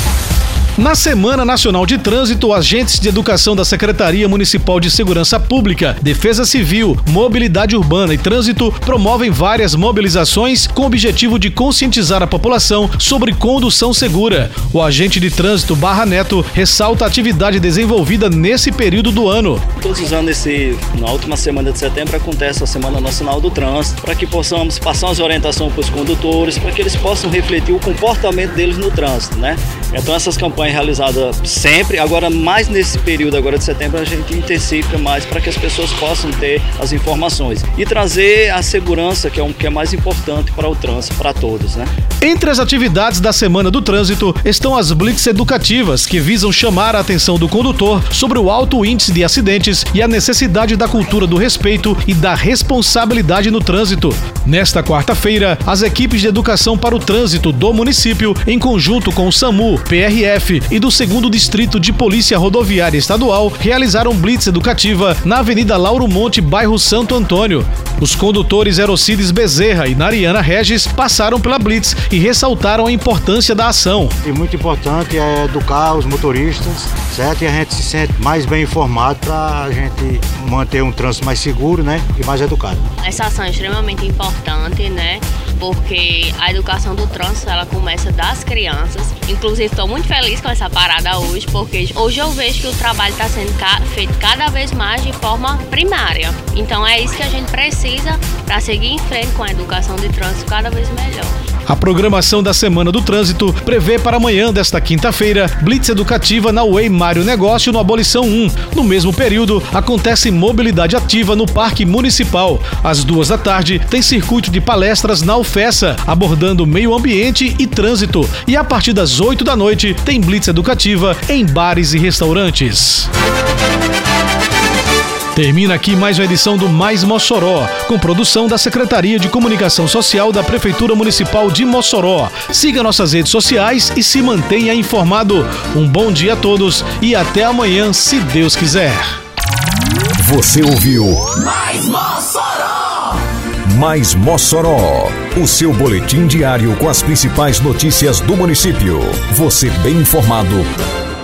Na Semana Nacional de Trânsito, agentes de educação da Secretaria Municipal de Segurança Pública, Defesa Civil, Mobilidade Urbana e Trânsito promovem várias mobilizações com o objetivo de conscientizar a população sobre condução segura. O agente de trânsito Barra Neto ressalta a atividade desenvolvida nesse período do ano. Todos os anos, esse, na última semana de setembro, acontece a Semana Nacional do Trânsito, para que possamos passar as orientações para os condutores, para que eles possam refletir o comportamento deles no trânsito, né? Então essas campanhas realizadas sempre, agora mais nesse período agora de setembro a gente intensifica mais para que as pessoas possam ter as informações e trazer a segurança que é um que é mais importante para o trânsito para todos, né? Entre as atividades da Semana do Trânsito estão as blitz educativas que visam chamar a atenção do condutor sobre o alto índice de acidentes e a necessidade da cultura do respeito e da responsabilidade no trânsito. Nesta quarta-feira, as equipes de educação para o trânsito do município, em conjunto com o SAMU, PRF e do segundo Distrito de Polícia Rodoviária Estadual realizaram blitz educativa na Avenida Lauro Monte, bairro Santo Antônio. Os condutores Erocides Bezerra e Nariana Regis passaram pela blitz e ressaltaram a importância da ação. E muito importante é educar os motoristas, certo? E a gente se sente mais bem informado para a gente manter um trânsito mais seguro, né? E mais educado. Essa ação é extremamente importante, né? Porque a educação do trânsito ela começa das crianças. Inclusive, estou muito feliz com essa parada hoje, porque hoje eu vejo que o trabalho está sendo ca feito cada vez mais de forma primária. Então, é isso que a gente precisa para seguir em frente com a educação de trânsito cada vez melhor. A programação da Semana do Trânsito prevê para amanhã desta quinta-feira blitz educativa na Way Mário Negócio no Abolição 1. No mesmo período, acontece mobilidade ativa no Parque Municipal. Às duas da tarde, tem circuito de palestras na UFESA, abordando meio ambiente e trânsito. E a partir das 8 da noite, tem blitz educativa em bares e restaurantes. Termina aqui mais uma edição do Mais Mossoró, com produção da Secretaria de Comunicação Social da Prefeitura Municipal de Mossoró. Siga nossas redes sociais e se mantenha informado. Um bom dia a todos e até amanhã, se Deus quiser. Você ouviu! Mais Mossoró, o seu boletim diário com as principais notícias do município. Você bem informado